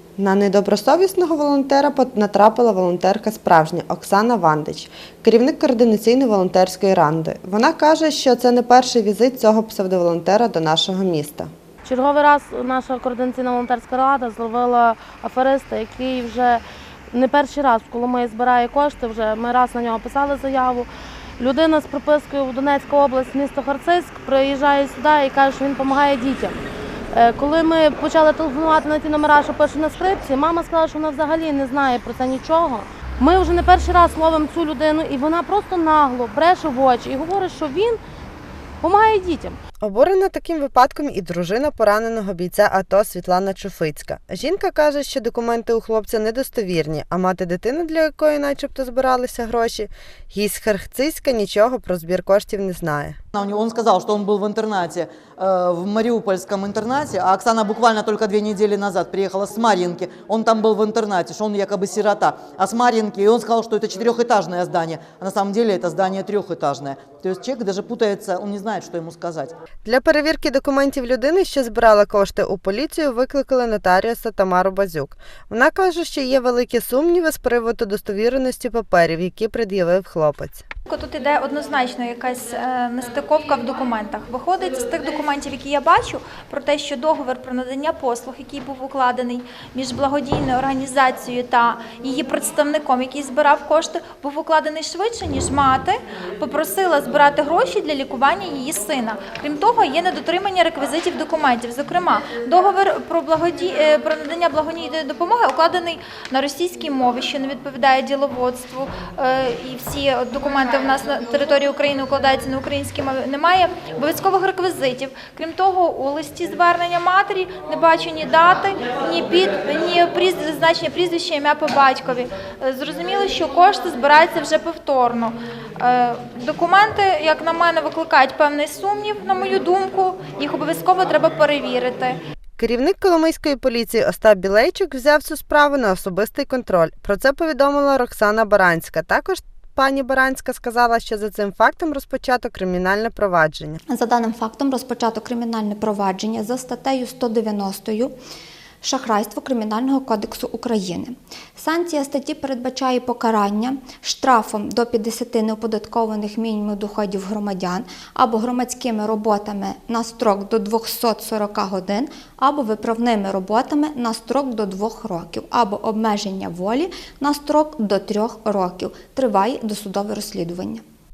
На недобросовісного волонтера натрапила волонтерка справжня Оксана Вандич, керівник координаційної волонтерської ранди. Вона каже, що це не перший візит цього псевдоволонтера до нашого міста. Черговий раз наша координаційна волонтерська рада зловила афериста, який вже не перший раз в Коломиї збирає кошти. Вже ми раз на нього писали заяву. Людина з пропискою в Донецьку область, місто Харцизьк, приїжджає сюди і каже, що він допомагає дітям. Е, Коли ми почали телефонувати на ті номера, що пише на скрипці, мама сказала, що вона взагалі не знає про це нічого. Ми вже не перший раз ловимо цю людину, і вона просто нагло бреше в очі і говорить, що він допомагає дітям. Обурена таким випадком і дружина пораненого бійця АТО Світлана Чуфицька. Жінка каже, що документи у хлопця недостовірні, а мати дитини, для якої начебто збиралися гроші, їй з нічого про збір коштів не знає. Он сказал, что он был в интернате, э, в Мариупольском интернате, а Оксана буквально только две недели назад приехала с Марьинки, он там был в интернате, что он якобы сирота, а с Марьинки, и он сказал, что это четырехэтажное здание, а на самом деле это здание трехэтажное. То есть человек даже путается, он не знает, что ему сказать. Для перевірки документів людини, що збирала кошти у поліцію, викликали нотаріуса Тамару Базюк. Вона каже, що є великі сумніви з приводу достовіреності паперів, які пред'явив хлопець. Тут іде однозначно якась е, нестиковка в документах. Виходить з тих документів, які я бачу, про те, що договір про надання послуг, який був укладений між благодійною організацією та її представником, який збирав кошти, був укладений швидше, ніж мати попросила збирати гроші для лікування її сина. Крім того, є недотримання реквізитів документів. Зокрема, договір про благоді... е, про надання благодійної допомоги укладений на російській мові, що не відповідає діловодству. Е, І всі документи в нас на території України укладаються на українській мові. Немає обов'язкових реквізитів. Крім того, у листі звернення матері не бачу ні дати, ні під ні пріз- прізвища, ім'я по батькові. Е, Зрозуміло, що кошти збираються вже повторно. Е, Документи, як на мене, викликають певний сумнів, на мою думку. Їх обов'язково треба перевірити. Керівник Коломийської поліції Остап Білейчук взяв цю справу на особистий контроль. Про це повідомила Роксана Баранська. Також пані Баранська сказала, що за цим фактом розпочато кримінальне провадження. За даним фактом розпочато кримінальне провадження за статтею 190 Шахрайство Кримінального кодексу України. Санкція статті передбачає покарання штрафом до 50 неоподаткованих мінімумів доходів громадян або громадськими роботами на строк до 240 годин, або виправними роботами на строк до 2 років, або обмеження волі на строк до 3 років. Триває досудове розслідування.